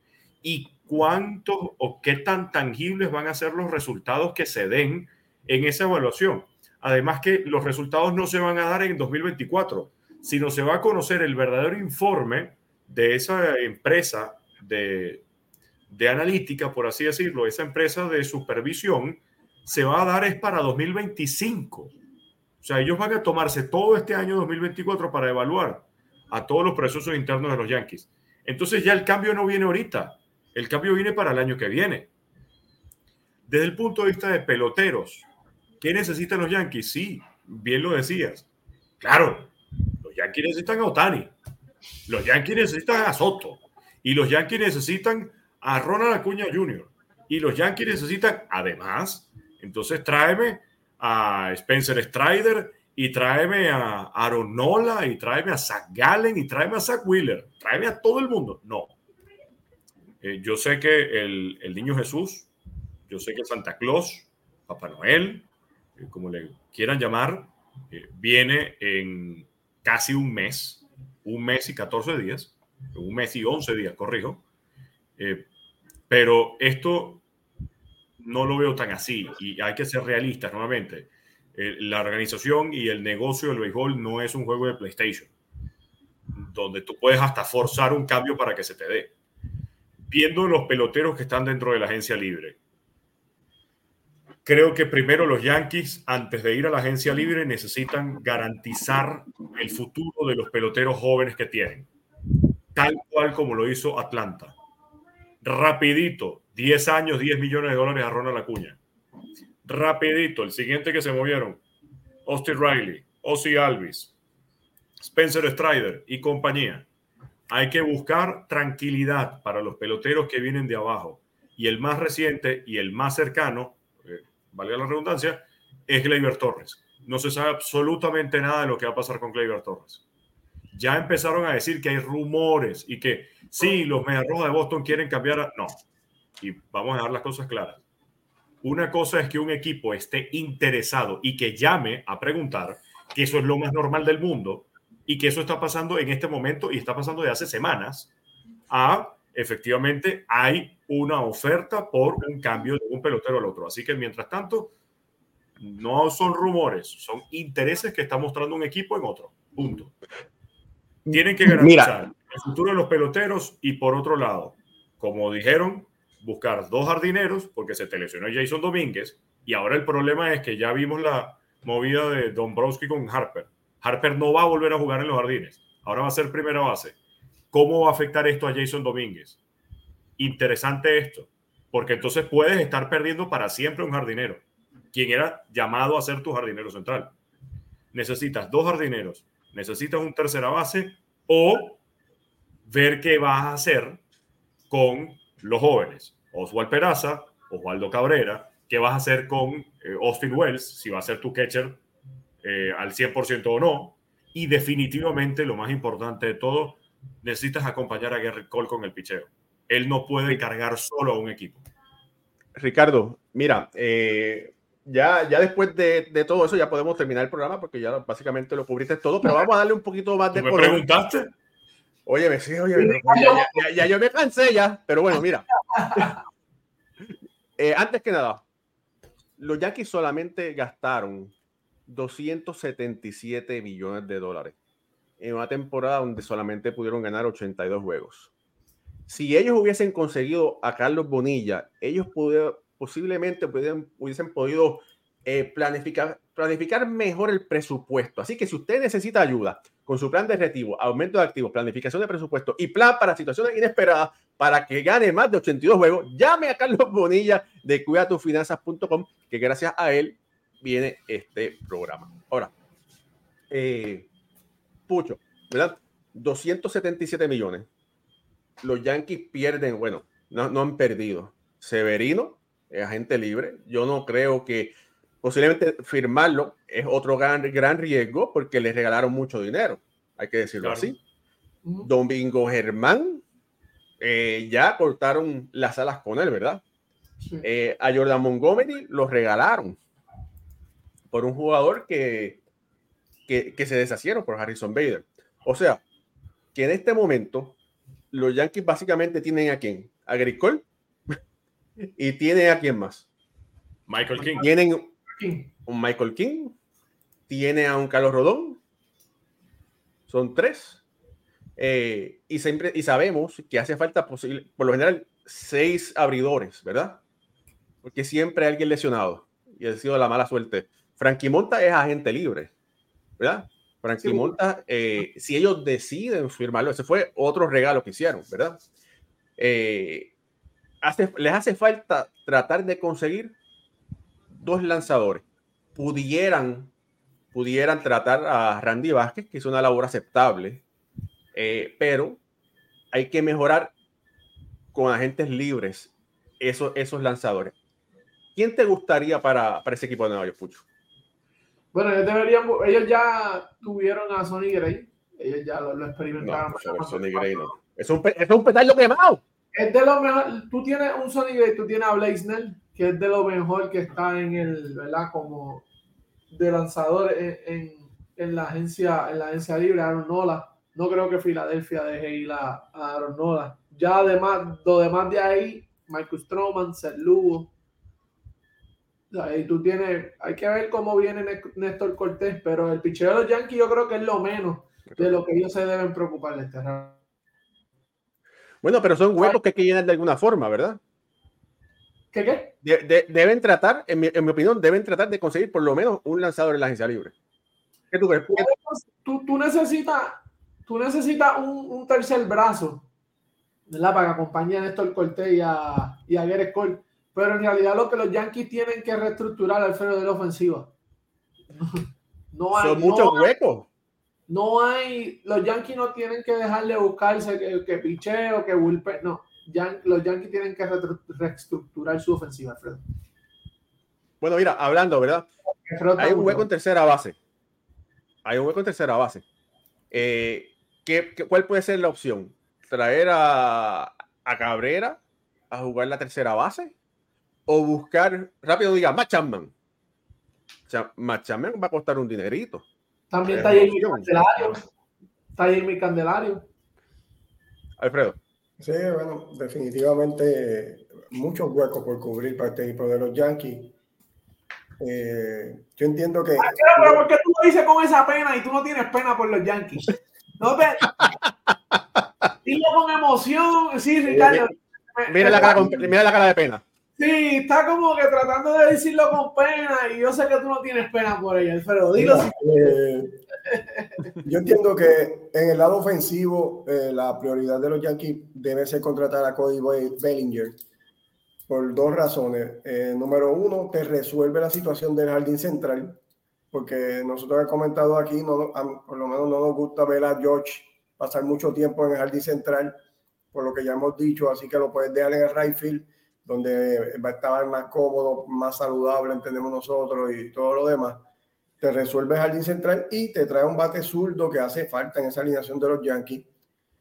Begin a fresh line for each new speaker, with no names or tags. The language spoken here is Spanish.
¿Y cuánto o qué tan tangibles van a ser los resultados que se den en esa evaluación? Además que los resultados no se van a dar en 2024, sino se va a conocer el verdadero informe de esa empresa de, de analítica, por así decirlo, esa empresa de supervisión se va a dar es para 2025. O sea, ellos van a tomarse todo este año 2024 para evaluar a todos los procesos internos de los Yankees. Entonces ya el cambio no viene ahorita, el cambio viene para el año que viene. Desde el punto de vista de peloteros, ¿qué necesitan los Yankees? Sí, bien lo decías. Claro, Yankees necesitan a Otani, los Yankees necesitan a Soto y los Yankees necesitan a Ronald Acuña Jr. Y los Yankees necesitan, además, entonces tráeme a Spencer Strider y tráeme a Aaron Nola y tráeme a Zach Gallen y tráeme a Zach Wheeler. Tráeme a todo el mundo. No. Eh, yo sé que el, niño Jesús, yo sé que Santa Claus, Papá Noel, eh, como le quieran llamar, eh, viene en casi un mes, un mes y 14 días, un mes y 11 días, corrijo. pero esto no lo veo tan así y hay que ser realistas nuevamente. Eh, la organización y el negocio del béisbol no es un juego de PlayStation, donde tú puedes hasta forzar un cambio para que se te dé. Viendo los peloteros que están dentro de la agencia libre, creo que primero los Yankees, antes de ir a la agencia libre, necesitan garantizar el futuro de los peloteros jóvenes que tienen, tal cual como lo hizo Atlanta. Rapidito, 10 años, 10 millones de dólares a Ronald Acuña. Rapidito, el siguiente que se movieron, Austin Riley, Ozzy Alvis, Spencer Strider y compañía. Hay que buscar tranquilidad para los peloteros que vienen de abajo. Y el más reciente y el más cercano, valga la redundancia, es Gleyber Torres. No se sabe absolutamente nada de lo que va a pasar con Gleyber Torres. Ya empezaron a decir que hay rumores y que sí, los Mediarrojas de Boston quieren cambiar a... No, y vamos a dejar las cosas claras. Una cosa es que un equipo esté interesado y que llame a preguntar, que eso es lo más normal del mundo y que eso está pasando en este momento y está pasando de hace semanas, a efectivamente hay una oferta por un cambio de un pelotero al otro. Así que mientras tanto, no son rumores, son intereses que está mostrando un equipo en otro. Punto. Tienen que garantizar el futuro de los peloteros y por otro lado, como dijeron, buscar dos jardineros porque se te lesionó Jason Domínguez y ahora el problema es que ya vimos la movida de Dombrowski con Harper. Harper no va a volver a jugar en los jardines, ahora va a ser primera base. ¿Cómo va a afectar esto a Jason Domínguez? Interesante esto, porque entonces puedes estar perdiendo para siempre un jardinero, quien era llamado a ser tu jardinero central. Necesitas dos jardineros, necesitas un tercera base o ver qué vas a hacer con los jóvenes, Oswald Peraza, Osvaldo Cabrera, ¿qué vas a hacer con eh, Austin Wells si va a ser tu catcher eh, al 100% o no. Y definitivamente, lo más importante de todo, necesitas acompañar a Garrett Cole con el picheo. Él no puede cargar solo a un equipo.
Ricardo, mira, eh, ya, ya después de, de, todo eso ya podemos terminar el programa porque ya básicamente lo cubriste todo, pero vamos a darle un poquito más de...
¿Me preguntaste?
Oye, sí, oye, ya, ya, ya, yo me cansé ya, pero bueno, mira. Eh, antes que nada, los Yankees solamente gastaron 277 millones de dólares en una temporada donde solamente pudieron ganar 82 juegos. Si ellos hubiesen conseguido a Carlos Bonilla, ellos pudieron, posiblemente hubiesen podido eh, planificar, planificar mejor el presupuesto. Así que si usted necesita ayuda con su plan de retiro, aumento de activos, planificación de presupuesto y plan para situaciones inesperadas para que gane más de 82 juegos, llame a Carlos Bonilla de cuidatufinanzas.com, que gracias a él viene este programa. Ahora, eh, Pucho, ¿verdad? 277 millones. Los Yankees pierden, bueno, no, no han perdido. Severino es agente libre. Yo no creo que posiblemente firmarlo es otro gran, gran riesgo porque le regalaron mucho dinero, hay que decirlo así. Domingo Germán, eh, ya cortaron las alas con él, ¿verdad? Eh, a Jordan Montgomery lo regalaron por un jugador que, que, que, se deshacieron por Harrison Bader. O sea, que en este momento los Yankees básicamente tienen a quién? A Gricol y tiene a quién más.
Michael King.
Tienen un Michael King, tiene a un Carlos Rodón. Son tres. Eh, y, siempre, y sabemos que hace falta, posible, por lo general, seis abridores, ¿verdad? Porque siempre hay alguien lesionado y ha sido la mala suerte. Frankie Monta es agente libre, ¿verdad? Frankie Monta, eh, si ellos deciden firmarlo, ese fue otro regalo que hicieron, ¿verdad? Eh, les hace falta tratar de conseguir dos lanzadores. Pudieran, pudieran tratar a Randy Vázquez, que es una labor aceptable, eh, pero hay que mejorar con agentes libres esos, esos lanzadores. ¿Quién te gustaría para, para ese equipo de Nueva York, Pucho?
Bueno, ellos, deberían, ellos ya tuvieron a Sonny Gray. Ellos ya lo, lo experimentaron.
No, Sonny Gray no. Es un, es un petardo quemado.
Es de lo mejor. Tú tienes un Sonny Gray, tú tienes a Blaisner, que es de lo mejor que está en el, ¿verdad? Como de lanzador en, en, la agencia, en la agencia libre, Aaron Nola. No creo que Filadelfia deje ir a, a Aaron Nola. Ya además, lo demás de ahí, Michael Stroman, Seth Lugo. Ahí tú tienes, hay que ver cómo viene Néstor Cortés, pero el picheo de los Yankees yo creo que es lo menos de lo que ellos se deben preocupar de este
Bueno, pero son huecos que hay que llenar de alguna forma, ¿verdad?
¿Qué qué?
deben tratar, en mi, en mi, opinión, deben tratar de conseguir por lo menos un lanzador en la agencia libre.
¿Qué tú crees? Tú, tú necesitas, tú necesitas un, un, tercer brazo, ¿verdad? Para que acompañe a Néstor Cortés y a, y a Cole. Pero en realidad lo que los Yankees tienen que reestructurar al freno de la ofensiva.
No hay, Son muchos no huecos.
no hay, los Yankees no tienen que dejarle buscarse que, que picheo, que bullpen, no los Yankees tienen que reestructurar su ofensiva, Alfredo.
Bueno, mira, hablando, ¿verdad? Hay un hueco en tercera base. Hay un hueco en tercera base. Eh, ¿qué, cuál puede ser la opción? ¿Traer a, a, Cabrera a jugar la tercera base? ¿O buscar, rápido diga, sea, Machapman va a costar un dinerito.
También está Jamie Candelario. Está Jamie Candelario.
Alfredo.
Sí, bueno, definitivamente muchos huecos por cubrir para este equipo de los Yankees. Eh, yo entiendo que.
Ah, pero ¿por qué tú lo dices con esa pena y tú no tienes pena por los Yankees? No te. Dilo con emoción. Sí, Ricardo.
Mira, la cara, mira la cara de pena.
Sí, está como que tratando de decirlo con pena y yo sé que tú no tienes pena por ella, pero dilo.
eh, yo entiendo que en el lado ofensivo eh, la prioridad de los Yankees debe ser contratar a Cody Bellinger por dos razones. Eh, número uno, te resuelve la situación del jardín central, porque nosotros hemos comentado aquí, no, por lo menos no nos gusta ver a George pasar mucho tiempo en el jardín central, por lo que ya hemos dicho, así que lo puedes dejar en el right field donde va a estar más cómodo, más saludable, entendemos nosotros y todo lo demás. te resuelve el jardín central y te trae un bate zurdo que hace falta en esa alineación de los Yankees.